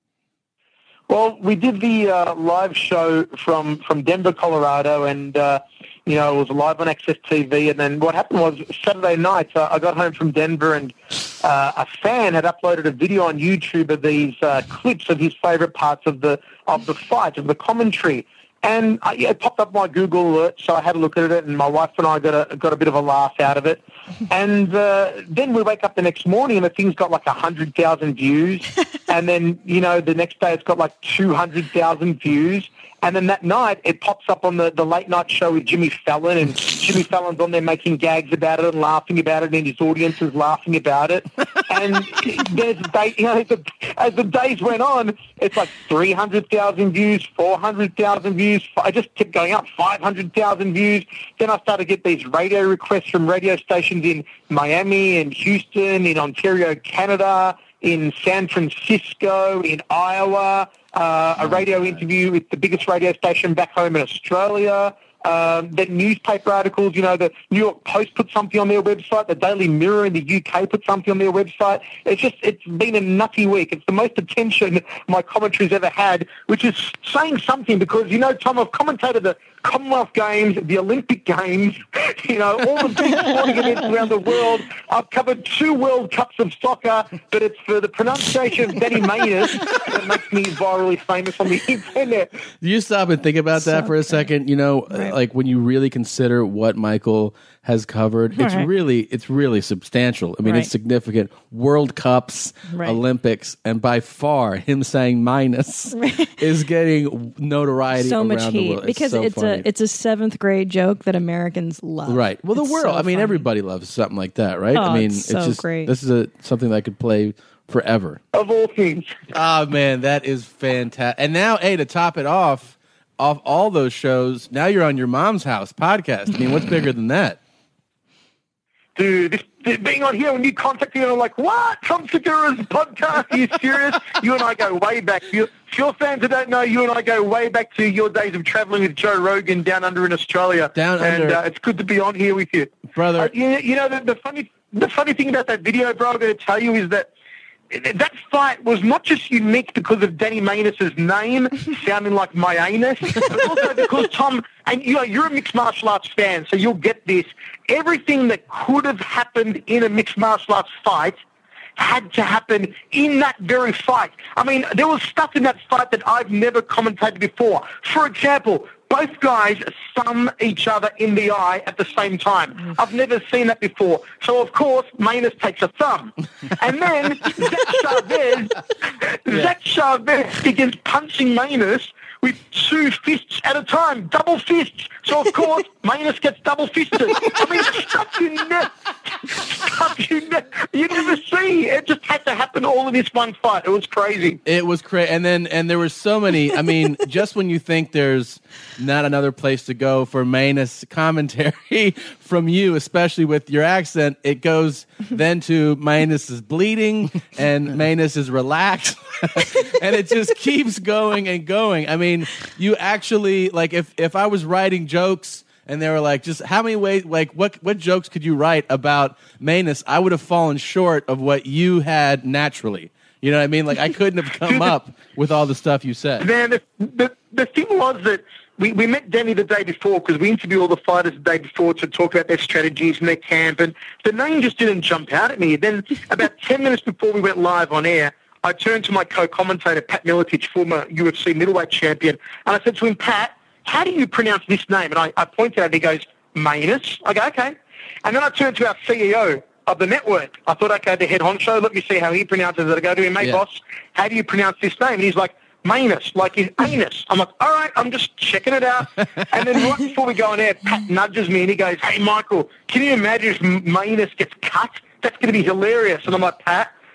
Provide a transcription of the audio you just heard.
Well, we did the uh, live show from, from Denver, Colorado, and uh, you know it was live on Access TV. And then what happened was Saturday night, uh, I got home from Denver, and uh, a fan had uploaded a video on YouTube of these uh, clips of his favorite parts of the of the fight of the commentary. And I, yeah, it popped up my Google alert, so I had a look at it, and my wife and I got a got a bit of a laugh out of it. And uh, then we wake up the next morning, and the thing's got like hundred thousand views, and then you know the next day it's got like two hundred thousand views, and then that night it pops up on the, the late night show with Jimmy Fallon, and Jimmy Fallon's on there making gags about it and laughing about it, and his audience is laughing about it. And there's a day, you know, as the, as the days went on, it's like 300,000 views, 400,000 views. I just kept going up, 500,000 views. Then I started to get these radio requests from radio stations in Miami and Houston, in Ontario, Canada, in San Francisco, in Iowa, uh, a radio interview with the biggest radio station back home in Australia. Um, that newspaper articles, you know, the New York Post put something on their website, the Daily Mirror in the UK put something on their website. It's just, it's been a nutty week. It's the most attention my commentary's ever had, which is saying something because, you know, Tom, I've commentated the Commonwealth Games, the Olympic Games, you know, all the big sporting events around the world. I've covered two World Cups of soccer, but it's for the pronunciation of Danny Maynard that makes me virally famous on the internet. Do you stop and think about that for a second? You know, uh, like when you really consider what Michael has covered, it's Right. really it's really substantial. I mean, Right. it's significant. World Cups, Right. Olympics, and by far him saying minus is getting notoriety so around much the heat world. because so it's funny. a it's a seventh grade joke that Americans love. Right. Well, the It's world. so I mean, funny. everybody loves something like that, right? Oh, I mean, it's so just great. this is a something that I could play forever. Of all things. Oh man, that is fantastic. And now, hey, to top it off, off all those shows, now you're on your mom's house podcast. I mean, what's bigger than that? dude, this, this- being on here when you contact me, and I'm like, what? Tom Segura's podcast? Are you serious? you and I go way back. You, for your fans that don't know, you and I go way back to your days of traveling with Joe Rogan down under in Australia. Down And under. uh, it's good to be on here with you. Brother. Uh, you, you know, the, the funny the funny thing about that video, bro, I'm going to tell you is that that fight was not just unique because of Danny Manus's name sounding like my anus, but also because Tom and you know you're a mixed martial arts fan, so you'll get this. Everything that could have happened in a mixed martial arts fight had to happen in that very fight. I mean, there was stuff in that fight that I've never commentated before. For example, both guys sum each other in the eye at the same time. I've never seen that before. So, of course, Manus takes a thumb. And then Zach Chavez, Zach Chavez begins punching Manus with two fists at a time, double fists. So, of course, Manus gets double fisted. I mean, stuff you, ne- stuff you, ne- you never see. It just had to happen all in this one fight. It was crazy. It was crazy, and then and there were so many. I mean, just when you think there's not another place to go for Manus commentary from you, especially with your accent, it goes then to Manus is bleeding and Manus is relaxed, and it just keeps going and going. I mean, you actually like if if I was writing jokes. And they were like, just how many ways, like, what, what jokes could you write about Manus? I would have fallen short of what you had naturally. You know what I mean? Like I couldn't have come up with all the stuff you said. Man, the, the, the thing was that we, we met Danny the day before because we interviewed all the fighters the day before to talk about their strategies and their camp, and the name just didn't jump out at me. Then about 10 minutes before we went live on air, I turned to my co-commentator, Pat Miletich, former UFC middleweight champion, and I said to him, Pat, how do you pronounce this name? And I, I pointed at it, he goes, Manus. I go, okay. And then I turned to our CEO, of the network. I thought, okay, the head honcho, let me see how he pronounces it. I go to him, mate, Yeah. boss, how do you pronounce this name? And he's like, Manus, like his anus. I'm like, all right, I'm just checking it out. And then right before we go on air, Pat nudges me and he goes, hey, Michael, can you imagine if Manus gets cut? That's going to be hilarious. And I'm like, Pat,